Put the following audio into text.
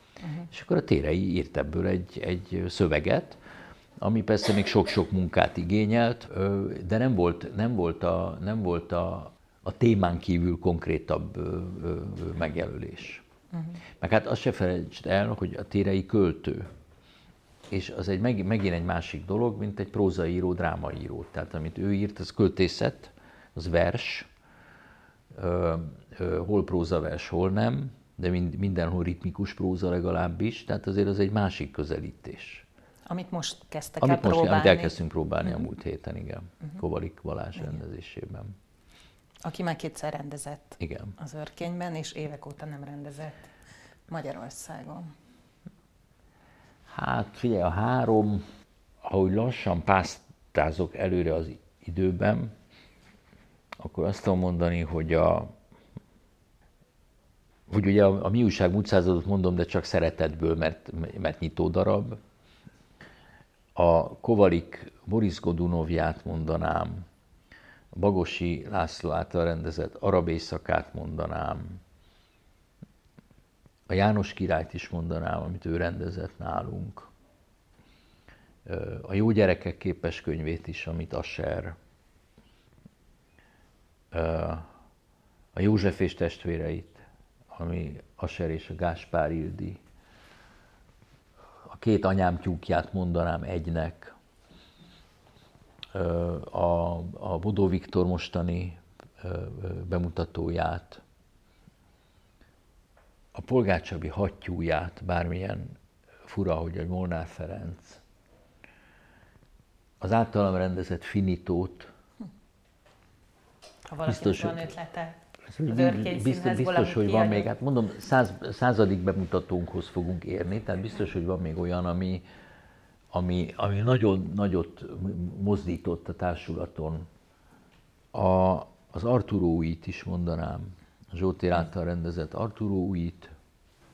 Uh-huh. És akkor a Térei írt ebből egy, egy szöveget, ami persze még sok-sok munkát igényelt, de nem volt, nem volt, a, nem volt a, a témán kívül konkrétabb megjelölés. Uh-huh. Meg hát azt se felejtsd el, hogy a térei költő, és az egy, megint egy másik dolog, mint egy prózaíró, drámaíró. Tehát amit ő írt, az költészet, az vers, ö, ö, hol prózavers, hol nem, de mind, mindenhol ritmikus próza legalábbis, tehát azért az egy másik közelítés. Amit most kezdtek amit el most, próbálni. Amit elkezdtünk próbálni uh-huh. a múlt héten, igen. Uh-huh. Kovalik Balázs igen. rendezésében. Aki már kétszer rendezett igen. az örkényben, és évek óta nem rendezett Magyarországon. Hát figyelj, a három, ahogy lassan pásztázok előre az időben, akkor azt tudom mondani, hogy a hogy ugye a, a mi újság múlt mondom, de csak szeretetből, mert, mert nyitó darab. A Kovalik Boris Godunovját mondanám, Bagosi László által rendezett Arab éjszakát mondanám, a János királyt is mondanám, amit ő rendezett nálunk, a Jó gyerekek képes könyvét is, amit Asser, a József és testvéreit, ami Asser és a Gáspár Ildi, két anyám tyúkját mondanám egynek, a, a Bodó Viktor mostani bemutatóját, a polgárcsabi hattyúját, bármilyen fura, hogy egy Molnár Ferenc, az általam rendezett finitót, ha biztos, van ötlete, biztos, biztos hogy van még, hát mondom, száz, századik bemutatónkhoz fogunk érni, tehát biztos, hogy van még olyan, ami, ami, ami nagyon nagyot mozdított a társulaton. A, az Arturóit is mondanám, Zsótér által rendezett Arturóit,